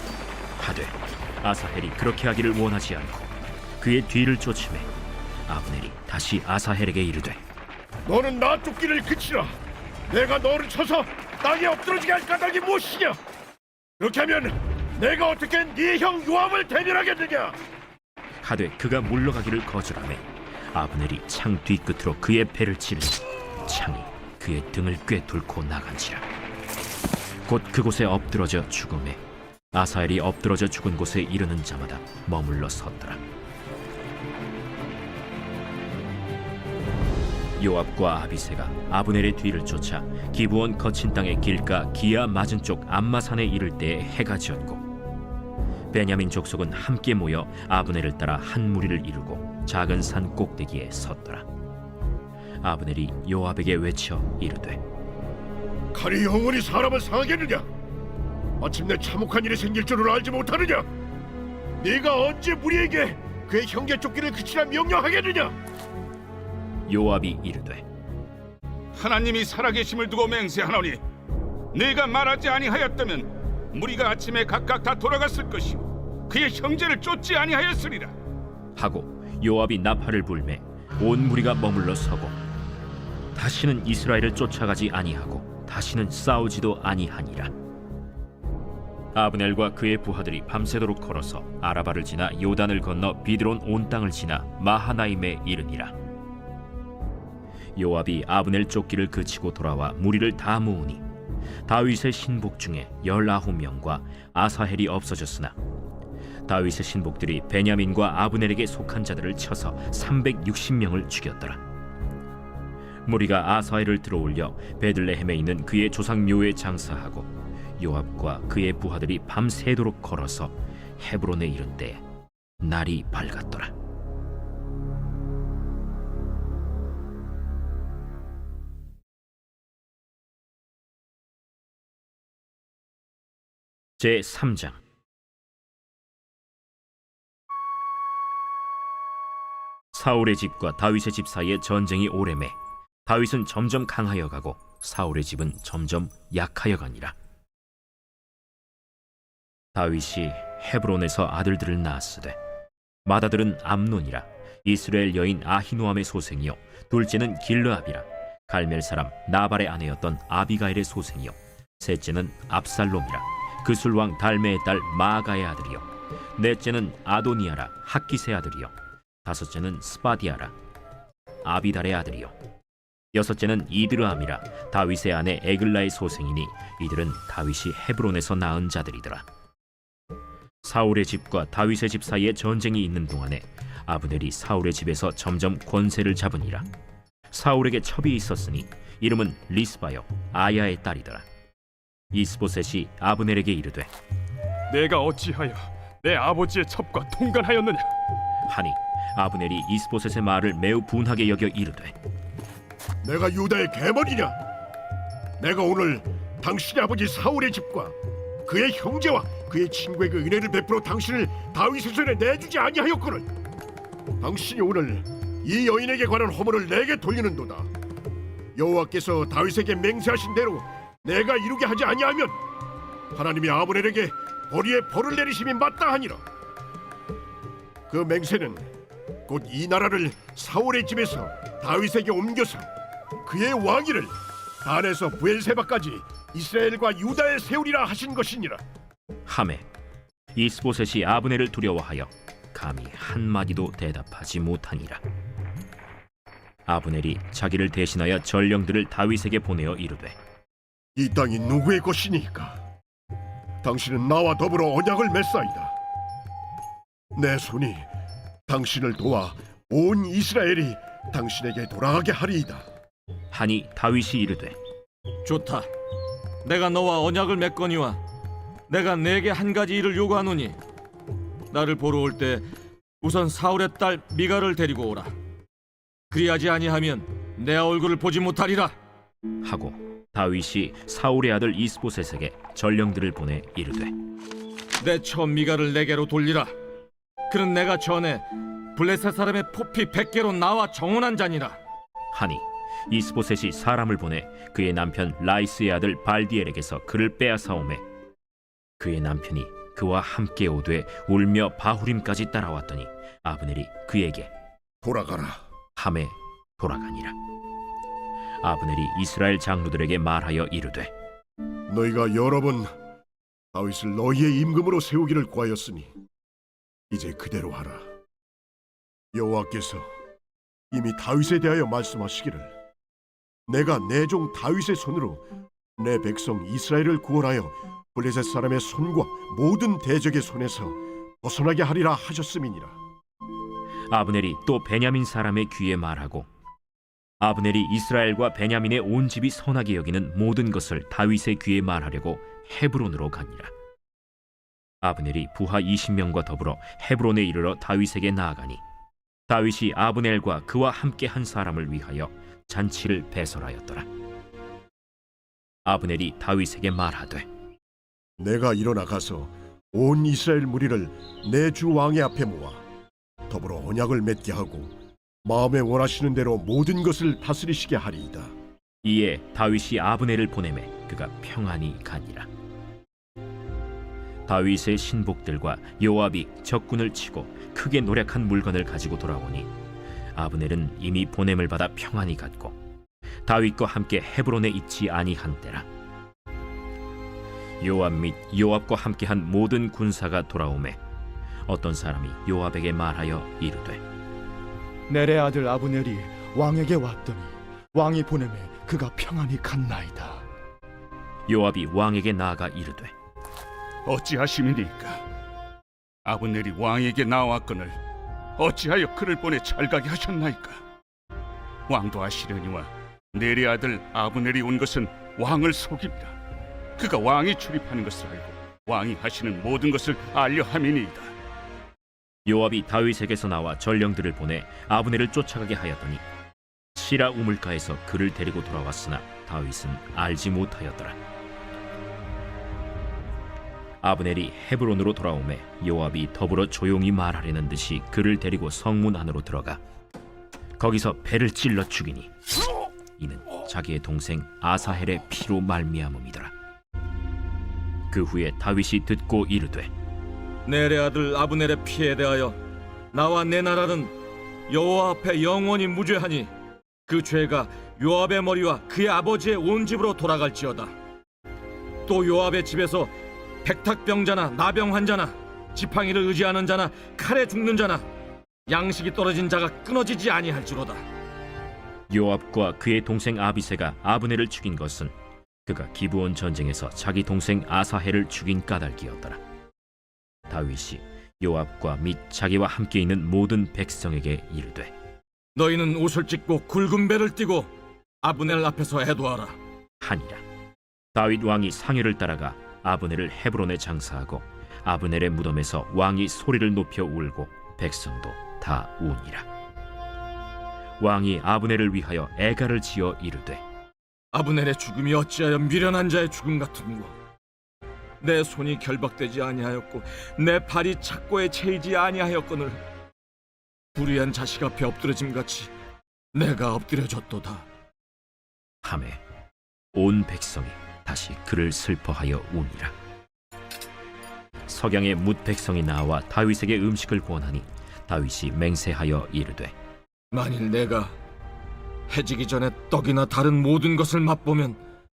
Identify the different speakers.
Speaker 1: 하되 아사헬이 그렇게 하기를 원하지 않고 그의 뒤를 쫓음에 아브넬이 다시 아사헬에게 이르되
Speaker 2: 너는 나 쫓기를 그치라. 내가 너를 쳐서 땅에 엎드러지게 할 까닭이 무엇이냐? 그렇게 하면 내가 어떻게 네 형 요압을 대면하겠느냐?
Speaker 1: 하되 그가 물러가기를 거절하매 아브넬이 창 뒤끝으로 그의 배를 찌르니 창이 그의 등을 꿰뚫고 나간지라 곧 그곳에 엎드러져 죽음에 아사엘이 엎드러져 죽은 곳에 이르는 자마다 머물러 섰더라 요압과 아비세가 아브넬의 뒤를 쫓아 기브온 거친 땅의 길가 기아 맞은 쪽 암마산에 이를 때에 해가 지었고 베냐민 족속은 함께 모여 아브넬을 따라 한 무리를 이루고 작은 산 꼭대기에 섰더라. 아브넬이 요압에게 외쳐 이르되
Speaker 2: 칼이 영원히 사람을 상하겠느냐? 마침내 참혹한 일이 생길 줄을 알지 못하느냐? 네가 언제 우리에게 그의 형제 쫓기를 그치라 명령하겠느냐?
Speaker 1: 요압이 이르되
Speaker 3: 하나님이 살아계심을 두고 맹세하노니 네가 말하지 아니하였다면 무리가 아침에 각각 다 돌아갔을 것이요 그의 형제를 쫓지 아니하였으리라
Speaker 1: 하고 요압이 나팔을 불매 온 무리가 머물러 서고 다시는 이스라엘을 쫓아가지 아니하고 다시는 싸우지도 아니하니라. 아브넬과 그의 부하들이 밤새도록 걸어서 아라바를 지나 요단을 건너 비드론 온 땅을 지나 마하나임에 이르니라. 요압이 아브넬 쫓기를 그치고 돌아와 무리를 다 모으니 다윗의 신복 중에 열아홉 명과 아사헬이 없어졌으나 다윗의 신복들이 베냐민과 아브넬에게 속한 자들을 쳐서 360명을 죽였더라. 무리가 아사헬을 들어올려 베들레헴에 있는 그의 조상 묘에 장사하고 요압과 그의 부하들이 밤새도록 걸어서 헤브론에 이른 때에 날이 밝았더라. 제 3장 사울의 집과 다윗의 집 사이에 전쟁이 오래매 다윗은 점점 강하여 가고 사울의 집은 점점 약하여 가니라. 다윗이 헤브론에서 아들들을 낳았으되 맏아들은 암논이라 이스라엘 여인 아히노암의 소생이요 둘째는 길르압이라 갈멜 사람 나발의 아내였던 아비가일의 소생이요 셋째는 압살롬이라 그술 왕 달메의 딸 마아가의 아들이요. 넷째는 아도니아라 학기스의 아들이요. 다섯째는 스바디아라 아비달의 아들이요. 여섯째는 이드르함이라 다윗의 아내 에글라의 소생이니 이들은 다윗이 헤브론에서 낳은 자들이더라. 사울의 집과 다윗의 집 사이에 전쟁이 있는 동안에 아브넬이 사울의 집에서 점점 권세를 잡으니라. 사울에게 첩이 있었으니 이름은 리스바요 아야의 딸이더라 이스보셋이 아브넬에게 이르되
Speaker 4: 내가 어찌하여 내 아버지의 첩과 통간하였느냐
Speaker 1: 하니 아브넬이 이스보셋의 말을 매우 분하게 여겨 이르되
Speaker 2: 내가 유다의 개머리냐? 내가 오늘 당신의 아버지 사울의 집과 그의 형제와 그의 친구에게 은혜를 베풀어 당신을 다윗의 손에 내주지 아니하였거늘. 당신이 오늘 이 여인에게 관한 허물을 내게 돌리는도다. 여호와께서 다윗에게 맹세하신 대로 내가 이루게 하지 아니하면 하나님이 아브넬에게 벌이에 벌을 내리심이 마땅하니라. 그 맹세는 곧 이 나라를 사울의 집에서 다윗에게 옮겨서 그의 왕위를 단에서 부엘세바까지 이스라엘과 유다에 세우리라 하신 것이니라.
Speaker 1: 하메 이스보셋이 아브넬을 두려워하여 감히 한 마디도 대답하지 못하니라 아브넬이 자기를 대신하여 전령들을 다윗에게 보내어 이르되
Speaker 2: 이 땅이 누구의 것이니까? 당신은 나와 더불어 언약을 맺사이다. 내 손이 당신을 도와 온 이스라엘이 당신에게 돌아가게 하리이다.
Speaker 1: 하니 다윗이 이르되
Speaker 5: 좋다. 내가 너와 언약을 맺거니와 내가 내게 한 가지 일을 요구하노니 나를 보러 올 때 우선 사울의 딸 미가를 데리고 오라. 그리하지 아니하면 내 얼굴을 보지 못하리라.
Speaker 1: 하고 다윗이 사울의 아들 이스보셋에게 전령들을 보내 이르되
Speaker 5: 내처 미가를 내게로 돌리라. 그는 내가 전에 블레셋 사람의 포피 백 개로 나와 정원한 자니라.
Speaker 1: 하니 이스보셋이 사람을 보내 그의 남편 라이스의 아들 발디엘에게서 그를 빼앗아오매 그의 남편이 그와 함께 오되 울며 바후림까지 따라왔더니 아브넬이 그에게
Speaker 2: 돌아가라.
Speaker 1: 함에 돌아가니라 아브넬이 이스라엘 장로들에게 말하여 이르되
Speaker 2: 너희가 여러 번 다윗을 너희의 임금으로 세우기를 구하였으니 이제 그대로 하라. 여호와께서 이미 다윗에 대하여 말씀하시기를 내가 내 종 다윗의 손으로 내 백성 이스라엘을 구원하여 블레셋 사람의 손과 모든 대적의 손에서 벗어나게 하리라 하셨음이니라.
Speaker 1: 아브넬이 또 베냐민 사람의 귀에 말하고 아브넬이 이스라엘과 베냐민의 온 집이 선하게 여기는 모든 것을 다윗의 귀에 말하려고 헤브론으로 가니라. 아브넬이 부하 20명과 더불어 헤브론에 이르러 다윗에게 나아가니 다윗이 아브넬과 그와 함께 한 사람을 위하여 잔치를 배설하였더라. 아브넬이 다윗에게 말하되
Speaker 2: 내가 일어나 가서 온 이스라엘 무리를 내 주 왕의 앞에 모아 더불어 언약을 맺게 하고 마음에 원하시는 대로 모든 것을 다스리시게 하리이다.
Speaker 1: 이에 다윗이 아브넬을 보내매 그가 평안히 가니라. 다윗의 신복들과 요압이 적군을 치고 크게 노력한 물건을 가지고 돌아오니 아브넬은 이미 보냄을 받아 평안히 갔고 다윗과 함께 헤브론에 있지 아니한 때라. 요압 및 요압과 함께한 모든 군사가 돌아오매 어떤 사람이 요압에게 말하여 이르되
Speaker 6: 내레 아들 아브넬이 왕에게 왔더니 왕이 보내매 그가 평안히 갔나이다.
Speaker 1: 요압이 왕에게 나아가 이르되
Speaker 3: 어찌하심이니까? 아브넬이 왕에게 나왔거늘 어찌하여 그를 보내 찰가게 하셨나이까? 왕도 아시려니와 내리 아들 아브넬이 온 것은 왕을 속입니다. 그가 왕이 출입하는 것을 알고 왕이 하시는 모든 것을 알려 함이니이다
Speaker 1: 요압이 다윗에게서 나와 전령들을 보내 아브넬을 쫓아가게 하였더니 시라 우물가에서 그를 데리고 돌아왔으나 다윗은 알지 못하였더라. 아브넬이 헤브론으로 돌아오매 요압이 더불어 조용히 말하려는 듯이 그를 데리고 성문 안으로 들어가 거기서 배를 찔러 죽이니 이는 자기의 동생 아사헬의 피로 말미암음이더라. 그 후에 다윗이 듣고 이르되
Speaker 5: 내레 아들 아브넬의 피에 대하여 나와 내 나라는 여호와 앞에 영원히 무죄하니 그 죄가 요압의 머리와 그의 아버지의 온 집으로 돌아갈지어다. 또 요압의 집에서 백탁병자나 나병 환자나 지팡이를 의지하는 자나 칼에 죽는 자나 양식이 떨어진 자가 끊어지지 아니할지로다.
Speaker 1: 요압과 그의 동생 아비세가 아브넬을 죽인 것은 그가 기브온 전쟁에서 자기 동생 아사헬을 죽인 까닭이었더라. 다윗이 요압과 및 자기와 함께 있는 모든 백성에게 이르되
Speaker 5: 너희는 옷을 찢고 굵은 배를 띠고 아브넬 앞에서 애도하라.
Speaker 1: 하니라. 다윗 왕이 상유를 따라가 아브넬을 헤브론에 장사하고 아브넬의 무덤에서 왕이 소리를 높여 울고 백성도 다 우니라. 왕이 아브넬을 위하여 애가를 지어 이르되
Speaker 5: 아브넬의 죽음이 어찌하여 미련한 자의 죽음 같은고 내 손이 결박되지 아니하였고 내 발이 착고에 채이지 아니하였거늘 불의한 자식 앞에 엎드려짐 같이 내가 엎드려졌도다
Speaker 1: 함에 온 백성이 다시 그를 슬퍼하여 우니라. 석양의 뭇 백성이 나와 다윗에게 음식을 구원하니 다윗이 맹세하여 이르되
Speaker 5: 만일 내가 해지기 전에 떡이나 다른 모든 것을 맛보면